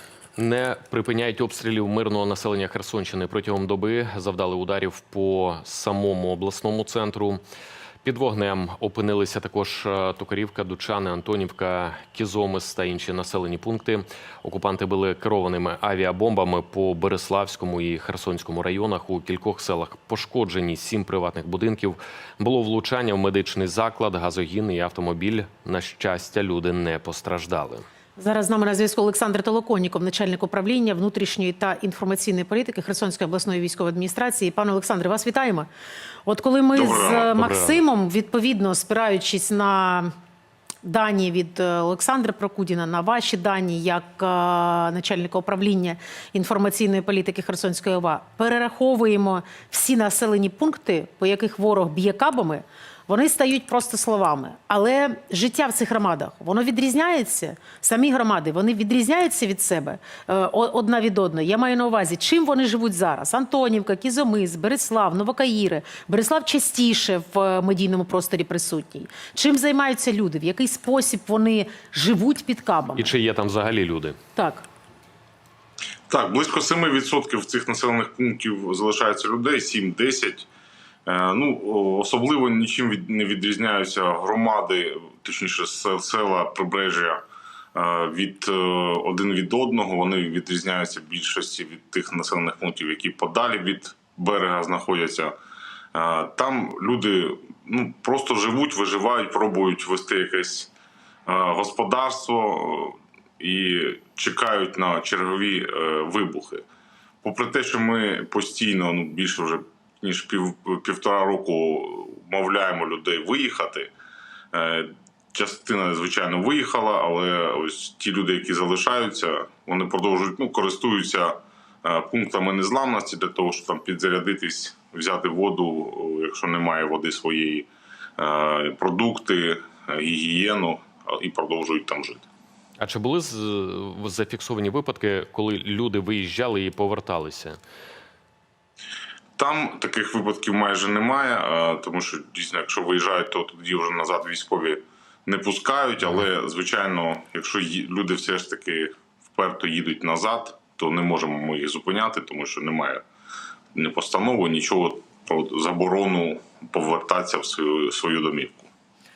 не припиняють обстрілів мирного населення Херсонщини. Протягом доби завдали ударів по самому обласному центру. Під вогнем опинилися також е, Токарівка, Дучани, Антонівка, Кізомис та інші населені пункти. Окупанти били керованими авіабомбами по Береславському і Херсонському районах. У кількох селах пошкоджені сім приватних будинків. Було влучання в медичний заклад, газогін і автомобіль. На щастя, люди не постраждали. Зараз з нами на зв'язку Олександр Толоконніков, начальник управління внутрішньої та інформаційної політики Херсонської обласної військової адміністрації. Пане Олександре, вас вітаємо. От коли ми Доброго з ранку. Максимом, відповідно спираючись на дані від е, Олександра Прокудіна, на ваші дані як е, начальника управління інформаційної політики Херсонської ОВА, перераховуємо всі населені пункти, по яких ворог б'є кабами. Вони стають просто словами, але життя в цих громадах воно відрізняється. Самі громади вони відрізняються від себе е, одна від одної. Я маю на увазі, чим вони живуть зараз: Антонівка, Кізомис, Береслав, Новокаїри. Береслав частіше в е, медійному просторі присутній. Чим займаються люди? В який спосіб вони живуть під кабами? І чи є там взагалі люди? Так. Так, близько 7% цих населених пунктів залишається людей, 7-10. Е, Ну, особливо нічим від, не відрізняються громади, точніше, села прибережжя е, від е, один від одного. Вони відрізняються більшості від тих населених пунктів, які подалі від берега знаходяться. Там люди ну, просто живуть, виживають, пробують вести якесь господарство і чекають на чергові вибухи. Попри те, що ми постійно, ну більше вже ніж пів, півтора року мовляємо людей виїхати. е, Частина, звичайно, виїхала, але ось ті люди, які залишаються, вони продовжують ну, користуються е, пунктами незламності для того, щоб там підзарядитись, взяти воду, якщо немає води своєї, е, продукти, гігієну і продовжують там жити. А чи були зафіксовані випадки, коли люди виїжджали і поверталися? Там таких випадків майже немає, тому що дійсно, якщо виїжджають, то тоді вже назад військові не пускають. Але звичайно, якщо люди все ж таки вперто їдуть назад, то не можемо ми їх зупиняти, тому що немає ні постанови, нічого про заборону повертатися в свою свою домівку.